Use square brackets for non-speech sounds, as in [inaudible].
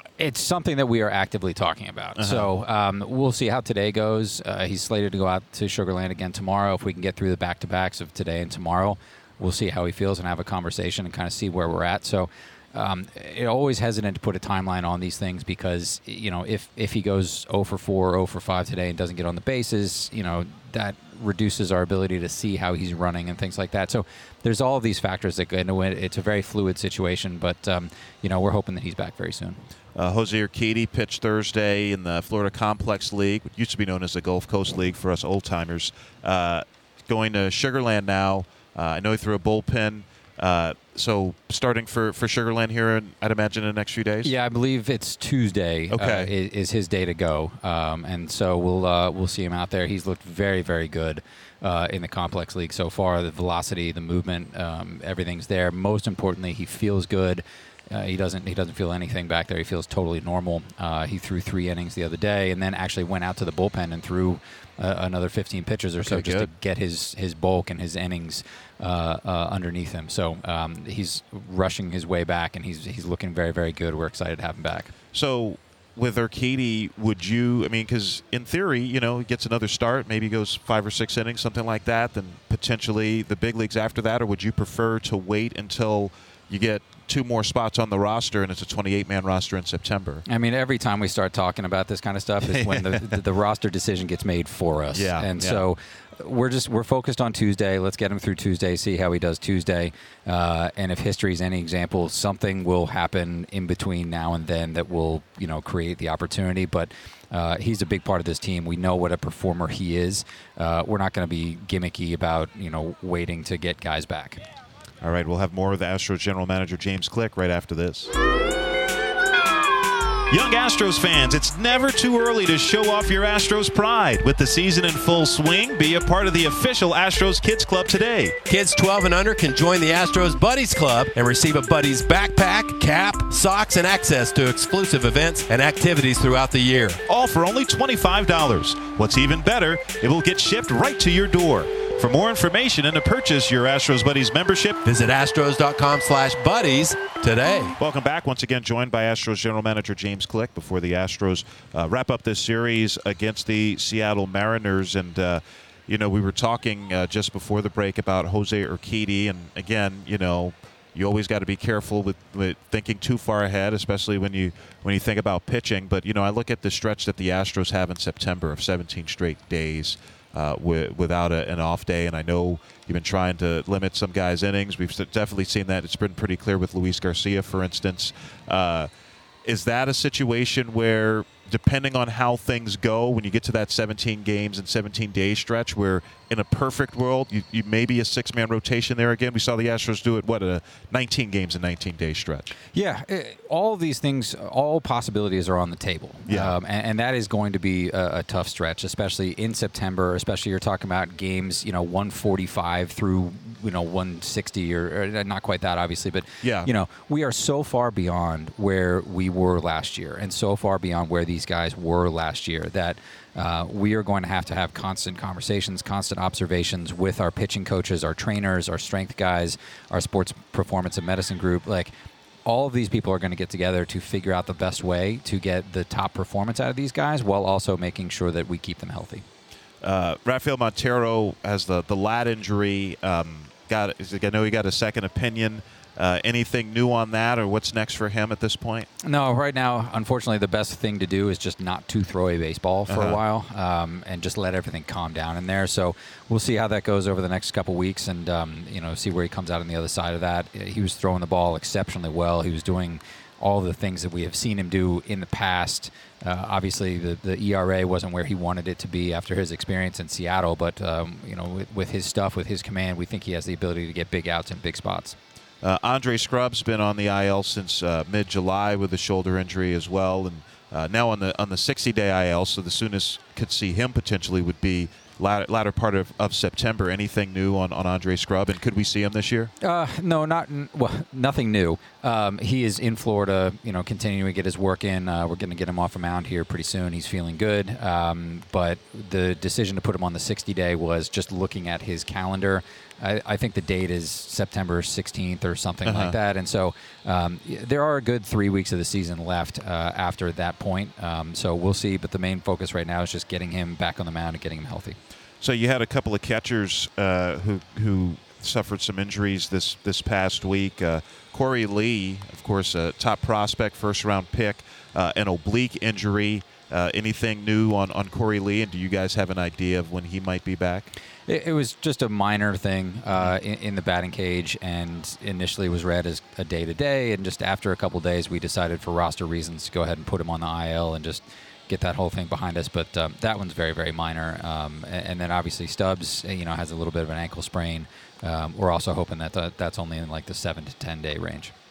It's something that we are actively talking about. So um, we'll see how today goes. Uh, he's slated to go out to Sugarland again tomorrow. If we can get through the back to backs of today and tomorrow, we'll see how he feels and have a conversation and kind of see where we're at. So um, it always hesitant to put a timeline on these things because you know if if he goes 0 for 4, 0 for 5 today and doesn't get on the bases, you know that reduces our ability to see how he's running and things like that. So there's all of these factors that go into it. It's a very fluid situation, but um, you know we're hoping that he's back very soon. Uh, Jose Urquidy pitched Thursday in the Florida Complex League, which used to be known as the Gulf Coast League for us old timers. Uh, going to Sugarland now. Uh, I know he threw a bullpen. Uh, so starting for, for Sugarland here, in, I'd imagine in the next few days. Yeah, I believe it's Tuesday. Okay. uh, is, is his day to go, um, and so we'll uh, we'll see him out there. He's looked very very good uh, in the complex league so far. The velocity, the movement, um, everything's there. Most importantly, he feels good. Uh, he doesn't. He doesn't feel anything back there. He feels totally normal. Uh, he threw three innings the other day, and then actually went out to the bullpen and threw uh, another 15 pitches or so just good. to get his his bulk and his innings uh, uh, underneath him. So um, he's rushing his way back, and he's he's looking very very good. We're excited to have him back. So with Urquidy, would you? I mean, because in theory, you know, he gets another start, maybe goes five or six innings, something like that. Then potentially the big leagues after that, or would you prefer to wait until you get two more spots on the roster and it's a 28-man roster in September? I mean, every time we start talking about this kind of stuff is when the, [laughs] the, the roster decision gets made for us. Yeah, and yeah. so we're just we're focused on Tuesday. Let's get him through Tuesday, see how he does Tuesday, uh, and if history is any example, something will happen in between now and then that will you know create the opportunity. But uh, he's a big part of this team. We know what a performer he is. Uh, we're not going to be gimmicky about you know waiting to get guys back. All right, we'll have more of the Astros general manager James Click right after this. Young Astros fans, it's never too early to show off your Astros pride. With the season in full swing, be a part of the official Astros Kids Club today. Kids 12 and under can join the Astros Buddies Club and receive a Buddies backpack, cap, socks, and access to exclusive events and activities throughout the year. All for only $25. What's even better, it will get shipped right to your door. For more information and to purchase your Astros Buddies membership, Visit astros.com slash buddies today. Welcome back. Once again, joined by Astros General Manager James Click before the Astros uh, wrap up this series against the Seattle Mariners. And, uh, you know, we were talking uh, just before the break about Jose Urquidy. And, again, you know, you always got to be careful with, with thinking too far ahead, especially when you when you think about pitching. But you know, I look at the stretch that the Astros have in September of 17 straight days uh, wi- without a, an off day, and I know you've been trying to limit some guys' innings. We've definitely seen that. It's been pretty clear with Luis Garcia, for instance. Uh, is that a situation where, depending on how things go, when you get to that 17 games and 17 day stretch, where in a perfect world, you, you maybe a six man rotation there again? We saw the Astros do it, what, a 19 games and 19 day stretch? Yeah, eh, all these things, all possibilities are on the table. Yeah. Um, and, and that is going to be a, a tough stretch, especially in September. Especially you're talking about games, you know, 145 through you know 160 or, or not quite that obviously, but Yeah. you know we are so far beyond where we were last year, and so far beyond where these guys were last year that. Uh, we are going to have to have constant conversations, constant observations with our pitching coaches, our trainers, our strength guys, our sports performance and medicine group. Like, all of these people are going to get together to figure out the best way to get the top performance out of these guys while also making sure that we keep them healthy. Uh, Rafael Montero has the, the lat injury. Um, got I know he got a second opinion. Uh, anything new on that, or what's next for him at this point? No, right now, unfortunately, the best thing to do is just not to throw a baseball for Uh-huh. a while um, and just let everything calm down in there. So we'll see how that goes over the next couple weeks and, um, you know, see where he comes out on the other side of that. He was throwing the ball exceptionally well. He was doing all the things that we have seen him do in the past. Uh, obviously, the, the ERA wasn't where he wanted it to be after his experience in Seattle, but um, you know, with, with, his stuff, with his command, we think he has the ability to get big outs in big spots. Uh, Andre Scrubb's been on the IL since uh, mid-July with a shoulder injury as well, and uh, now on the on the 60-day IL. So the soonest could see him potentially would be latter, latter part of, of September. Anything new on, on Andre Scrubb, and could we see him this year? Uh, no, not well, nothing new. Um, he is in Florida, you know, continuing to get his work in. Uh, we're going to get him off a mound here pretty soon. He's feeling good, um, but the decision to put him on the 60 day was just looking at his calendar. I, I, think the date is September 16th or something uh-huh. like that. And so um, there are a good three weeks of the season left uh, after that point. Um, so we'll see. But the main focus right now is just getting him back on the mound and getting him healthy. So you had a couple of catchers uh, who who suffered some injuries this this past week. Uh, Korey Lee, of course, a top prospect, first round pick, uh, an oblique injury. Uh, anything new on, on Korey Lee, and do you guys have an idea of when he might be back? It, it was just a minor thing uh, in, in, the batting cage, and initially was read as a day to day. And just after a couple days, we decided for roster reasons to go ahead and put him on the IL and just get that whole thing behind us. But um, that one's very, very minor. Um, and, and, then obviously Stubbs, you know, has a little bit of an ankle sprain. Um, we're also hoping that that's only in like the seven to ten day range.